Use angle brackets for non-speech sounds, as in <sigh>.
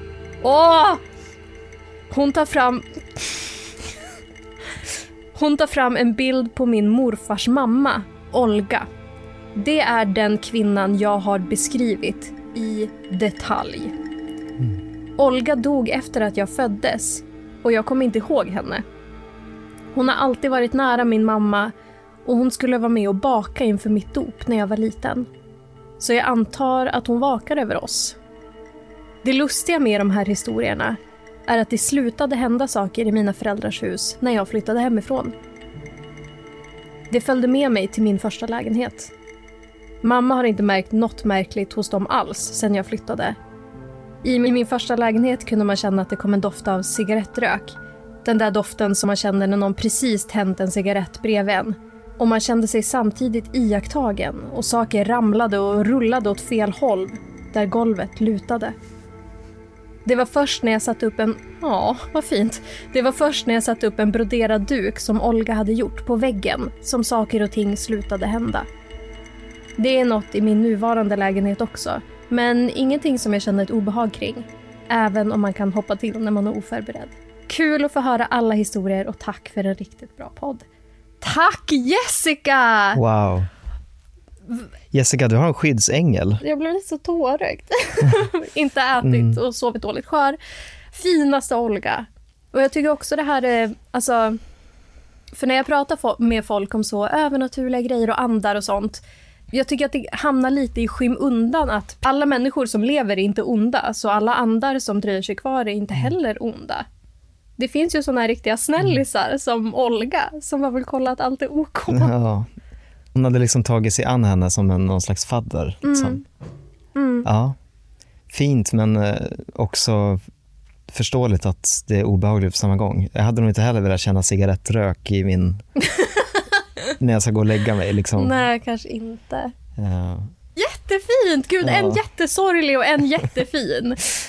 Åh! Hon tar fram... Hon tar fram en bild på min morfars mamma, Olga. Det är den kvinnan jag har beskrivit i detalj. Olga dog efter att jag föddes och jag kommer inte ihåg henne. Hon har alltid varit nära min mamma och hon skulle vara med och baka inför mitt dop när jag var liten. Så jag antar att hon vakar över oss. Det lustiga med de här historierna är att det slutade hända saker i mina föräldrars hus när jag flyttade hemifrån. Det följde med mig till min första lägenhet. Mamma har inte märkt något märkligt hos dem alls sedan jag flyttade. I min första lägenhet kunde man känna att det kom en doft av cigarettrök. Den där doften som man känner när någon precis tänt en cigarett bredvid en. Och man kände sig samtidigt iakttagen och saker ramlade och rullade åt fel håll där golvet lutade. Det var först när jag satte upp en... Ja, vad fint. Det var först när jag satte upp en broderad duk som Olga hade gjort på väggen som saker och ting slutade hända. Det är något i min nuvarande lägenhet också, men ingenting som jag känner ett obehag kring. Även om man kan hoppa till när man är oförberedd. Kul att få höra alla historier och tack för en riktigt bra podd. Tack Jessica! Wow. Jessica, du har en skyddsängel. Jag blev lite så tårögd. <laughs> Inte ätit och sovit dåligt. Skör. Finaste Olga. Och jag tycker också det här är, alltså, för när jag pratar med folk om så övernaturliga grejer och andar och sånt, jag tycker att det hamnar lite i skymundan att alla människor som lever är inte onda, så alla andar som dröjer sig kvar är inte heller onda. Det finns ju såna här riktiga snällisar som Olga, som har väl kollat att allt är OK. <laughs> Ja. Hon hade liksom tagit sig an henne som en, någon slags fadder. Liksom. Mm. Ja. Fint, men eh, också förståeligt att det är obehagligt på samma gång. Jag hade nog inte heller velat känna cigarettrök i min... <laughs> när jag ska gå och lägga mig. Liksom. Nej, kanske inte. Ja. Jättefint! Gud, Ja. en jättesorglig och en <laughs> jättefin.